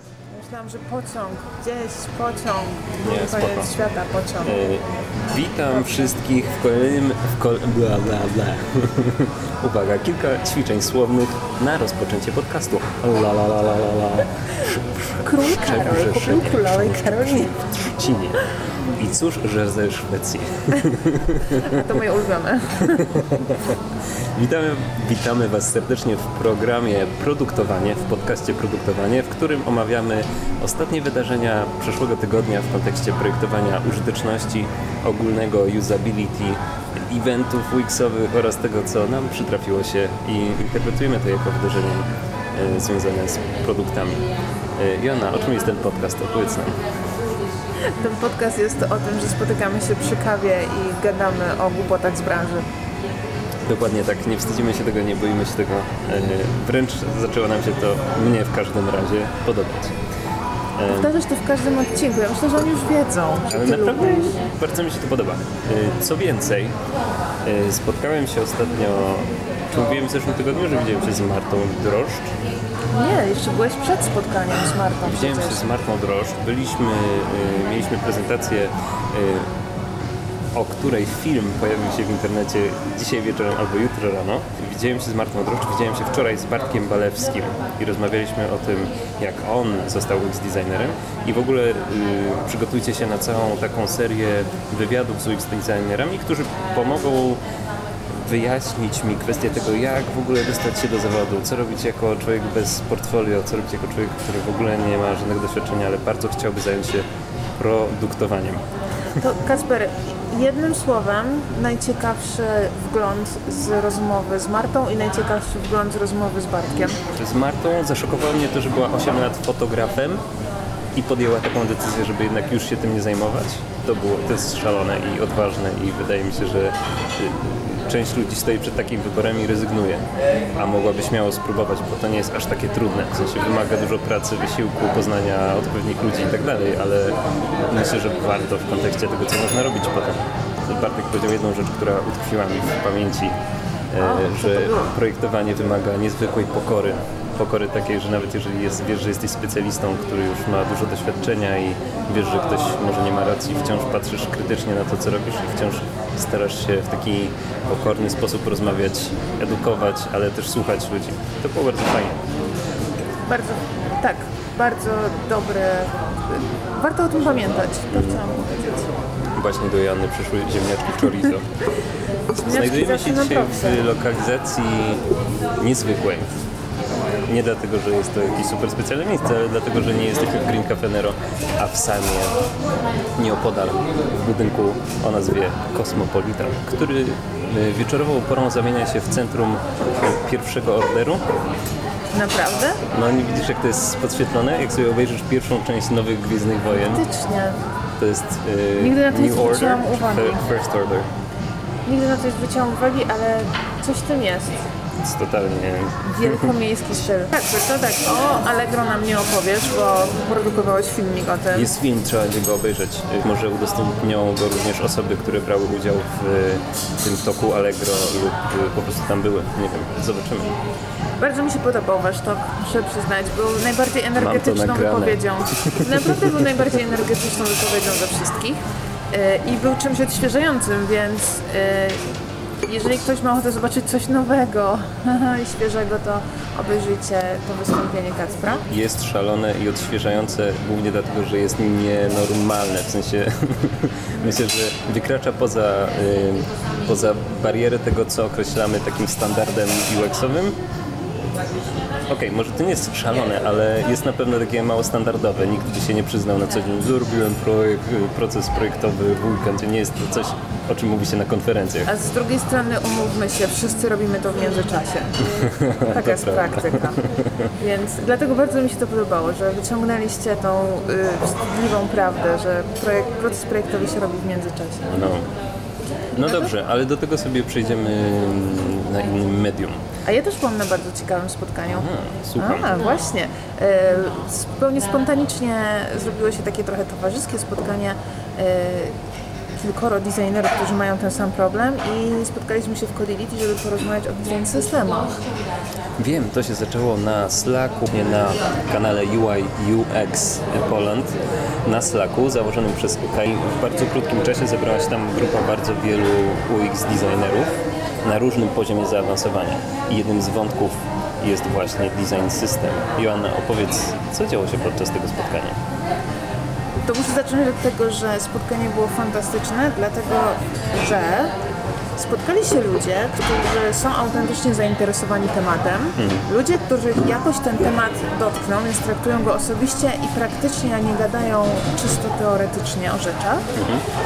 myślałam, że pociąg, gdzieś pociąg, Nie, drugi spoko. koniec świata pociąg. E, witam wszystkich w kolejnym... W kol... bla, bla, bla. Uwaga, kilka ćwiczeń słownych na rozpoczęcie podcastu. La, la, la, la, la, la. Król Karol kupił królowej Karolinie. W Trzcinie. I cóż, że ze Szwecji. To moje ulubione. Witamy, witamy Was serdecznie w programie Produktowanie, w podcaście Produktowanie, w którym omawiamy ostatnie wydarzenia przeszłego tygodnia w kontekście projektowania użyteczności, ogólnego usability, eventów Wixowych oraz tego, co nam przytrafiło się i interpretujemy to jako wydarzenie e, związane z produktami. E, Joanna, o czym jest ten podcast? Opowiedz nam. Ten podcast jest o tym, że spotykamy się przy kawie i gadamy o głupotach z branży. Dokładnie tak, nie wstydzimy się tego, nie boimy się tego. E, Wręcz zaczęło nam się to mnie w każdym razie podobać. E, Powtarzasz to w każdym odcinku. Ja myślę, że oni już wiedzą, że Ale naprawdę lubisz. bardzo mi się to podoba. E, Co więcej, spotkałem się ostatnio, czy mówiłem w zeszłym tygodniu, że widziałem się z Martą Drożdż. Nie, jeszcze byłeś przed spotkaniem z Martą Widziałem się z Martą Drożdż. Byliśmy, e, mieliśmy prezentację, e, o której film pojawił się w internecie dzisiaj wieczorem albo jutro rano. Widziałem się z Martą Drożdż, widziałem się wczoraj z Bartkiem Balewskim i rozmawialiśmy o tym, jak on został UX designerem i w ogóle y, przygotujcie się na całą taką serię wywiadów z UX designerami, którzy pomogą wyjaśnić mi kwestię tego, jak w ogóle dostać się do zawodu, co robić jako człowiek bez portfolio, co robić jako człowiek, który w ogóle nie ma żadnego doświadczenia, ale bardzo chciałby zająć się produktowaniem. To Kacper, jednym słowem najciekawszy wgląd z rozmowy z Martą i najciekawszy wgląd z rozmowy z Bartkiem. Z Martą zaszokowało mnie to, że była 8 lat fotografem i podjęła taką decyzję, żeby jednak już się tym nie zajmować. To, było, to jest szalone i odważne i wydaje mi się, że y, część ludzi stoi przed takim wyborem i rezygnuje. A mogłaby śmiało spróbować, bo to nie jest aż takie trudne. W sensie wymaga dużo pracy, wysiłku, poznania odpowiednich ludzi i tak dalej, ale myślę, że warto w kontekście tego, co można robić potem. Bartek powiedział jedną rzecz, która utkwiła mi w pamięci, e, że projektowanie wymaga niezwykłej pokory. Pokory takiej, że nawet jeżeli jest, wiesz, że jesteś specjalistą, który już ma dużo doświadczenia i wiesz, że ktoś może nie ma racji, wciąż patrzysz krytycznie na to, co robisz i wciąż starasz się w taki pokorny sposób rozmawiać, edukować, ale też słuchać ludzi. To było bardzo fajne. Bardzo, tak, bardzo dobre. Warto o tym pamiętać, to chciałam powiedzieć. Właśnie do Jany przyszły ziemniaczki chorizo. Znajdujemy się dzisiaj w lokalizacji niezwykłej. Nie dlatego, że jest to jakieś super specjalne miejsce, ale dlatego, że nie jesteśmy w Green Cafe Nero, a w Samie, nieopodal, w budynku o nazwie Cosmopolitan, który y, wieczorową porą zamienia się w centrum pierwszego orderu. Naprawdę? No nie widzisz, jak to jest podświetlone? Jak sobie obejrzysz pierwszą część Nowych Gwiezdnych Wojen, Faktycznie. to jest y, Nigdy na to New Order, uwagi. Fir- First Order. Nigdy na to nie zwróciłam uwagi, ale coś w tym jest. Jest totalnie Wielkomiejski styl. Tak, to tak. O, Allegro nam nie opowiesz, bo produkowałeś filmik o tym. Jest film, trzeba będzie go obejrzeć. Y, Może udostępnią go również osoby, które brały udział w y, tym toku Allegro lub y, po prostu tam były. Nie wiem, zobaczymy. Bardzo mi się podobał wasz tok, muszę przyznać. Był najbardziej energetyczną wypowiedzią. Naprawdę był najbardziej energetyczną wypowiedzią ze wszystkich. Yy, I był czymś odświeżającym, więc yy, jeżeli ktoś ma ochotę zobaczyć coś nowego i świeżego, to obejrzyjcie to wystąpienie Kacpra. Jest szalone i odświeżające głównie dlatego, że jest nienormalne. W sensie myślę, że wykracza poza, poza barierę tego, co określamy takim standardem UX-owym. Okej, może to nie jest szalone, ale jest na pewno takie mało standardowe. Nikt by się nie przyznał na co dzień. Zrobiłem projekt, proces projektowy w weekend. Nie jest to coś, o czym mówi się na konferencjach. A z drugiej strony umówmy się, wszyscy robimy to w międzyczasie. Taka jest prawda. praktyka. Więc dlatego bardzo mi się to podobało, że wyciągnęliście tą y, wstydliwą prawdę, że projekt, proces projektowy się robi w międzyczasie. No. no dobrze, ale do tego sobie przejdziemy mm, na innym medium. A ja też byłam na bardzo ciekawym spotkaniu. A, słucham. A, właśnie. E, zupełnie spontanicznie zrobiło się takie trochę towarzyskie spotkanie. E, kilkoro designerów, którzy mają ten sam problem i spotkaliśmy się w Codility, żeby porozmawiać o design systemach. Wiem, to się zaczęło na Slacku, nie na kanale UI UX Poland, na Slacku założonym przez Kai. W bardzo krótkim czasie zebrała się tam grupa bardzo wielu UX designerów na różnym poziomie zaawansowania. I jednym z wątków jest właśnie design system. Joanna, opowiedz, co działo się podczas tego spotkania? To muszę zacząć od tego, że spotkanie było fantastyczne, dlatego że spotkali się ludzie, którzy są autentycznie zainteresowani tematem, ludzie, którzy jakoś ten temat dotkną, więc traktują go osobiście i praktycznie, a nie gadają czysto teoretycznie o rzeczach,